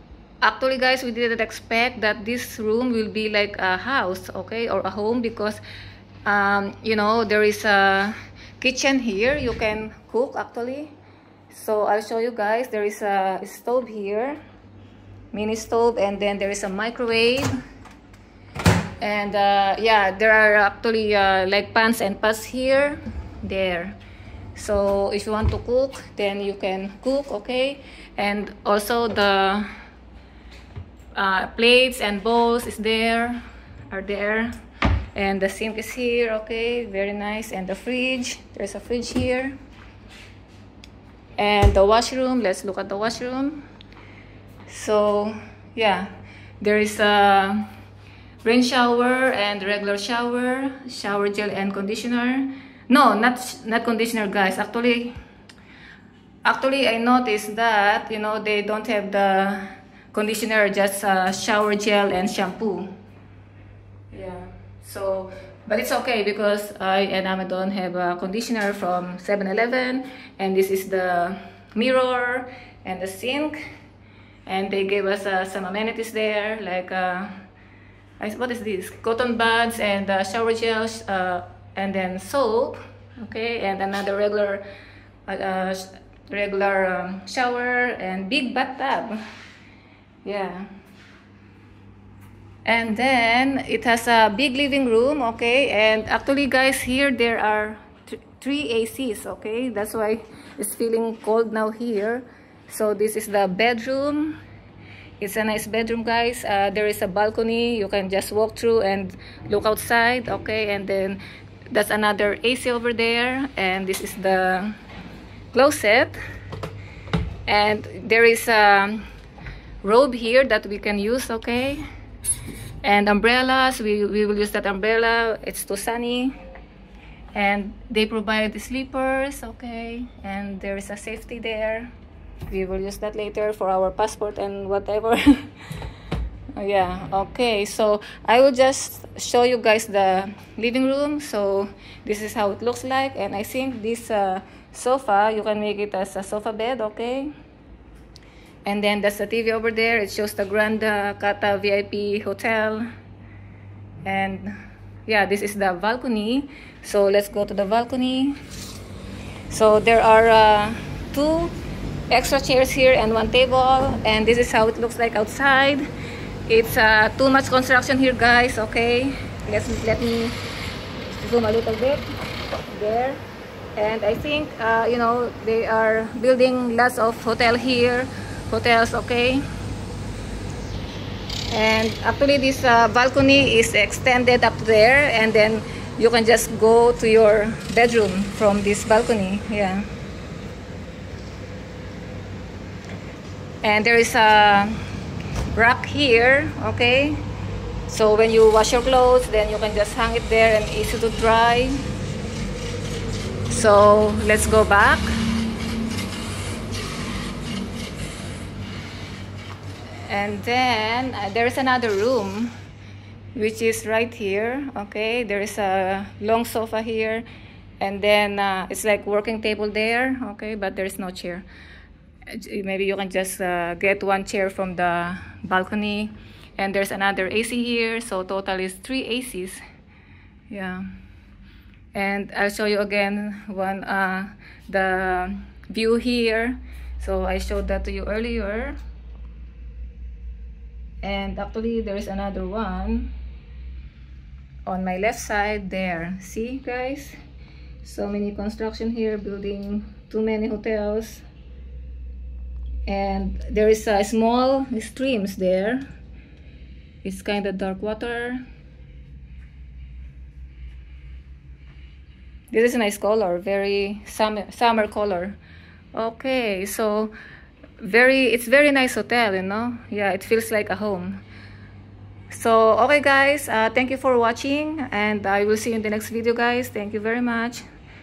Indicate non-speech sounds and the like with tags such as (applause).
actually guys, we didn't expect that this room will be like a house, okay? Or a home because um, you know, there is a kitchen here. You can cook actually. So I'll show you guys. There is a stove here. Mini stove and then there is a microwave and uh, yeah there are actually uh, like pans and pots here there. So if you want to cook then you can cook okay? And also the uh, plates and bowls is there are there. And the sink is here okay? Very nice. And the fridge there's a fridge here. And the washroom let's look at the washroom. So yeah there is a rain shower and regular shower shower gel and conditioner. No not not conditioner guys. Actually actually i noticed that you know they don't have the conditioner just uh, shower gel and shampoo. Yeah so but it's okay because i and Amadon have a conditioner from 7-eleven and this is the mirror and the sink and they gave us uh, some amenities there like uh, what is this? Cotton buds and uh, shower gels uh, and then soap okay? And another regular uh, uh regular um, shower and big bathtub. Yeah. And then it has a big living room okay? And actually guys here there are th three ACs okay? That's why it's feeling cold now here. So this is the bedroom it's a nice bedroom guys. Uh, there is a balcony you can just walk through and look outside okay? And then that's another AC over there and this is the closet. And there is a robe here that we can use okay? And umbrellas we, we will use that umbrella. It's too sunny. And they provide the sleepers okay? And there is a safety there we will use that later for our passport and whatever. (laughs) Yeah okay so i will just show you guys the living room. So this is how it looks like and i think this uh, sofa you can make it as a sofa bed okay? And then that's the tv over there. It shows the grand uh, kata vip hotel. And yeah this is the balcony. So let's go to the balcony. So there are uh, two extra chairs here and one table and this is how it looks like outside. It's uh, too much construction here guys okay? Let's let me zoom a little bit there. And I think uh, you know they are building lots of hotel here hotels okay? And actually this uh, balcony is extended up there and then you can just go to your bedroom from this balcony yeah and there is a rack here okay? So when you wash your clothes then you can just hang it there and easy to dry. So let's go back. And then uh, there is another room which is right here okay? There is a long sofa here. And then uh, it's like working table there okay? But there is no chair maybe you can just uh, get one chair from the balcony and there's another AC here so total is three ACs yeah. And I'll show you again one uh, the view here. So I showed that to you earlier. And actually there is another one on my left side there. See guys? So many construction here building too many hotels and there is a small streams there. It's kind of dark water. This is a nice color very summer summer color. Okay so very it's very nice hotel you know? Yeah it feels like a home. So okay guys uh, thank you for watching and i will see you in the next video guys. Thank you very much.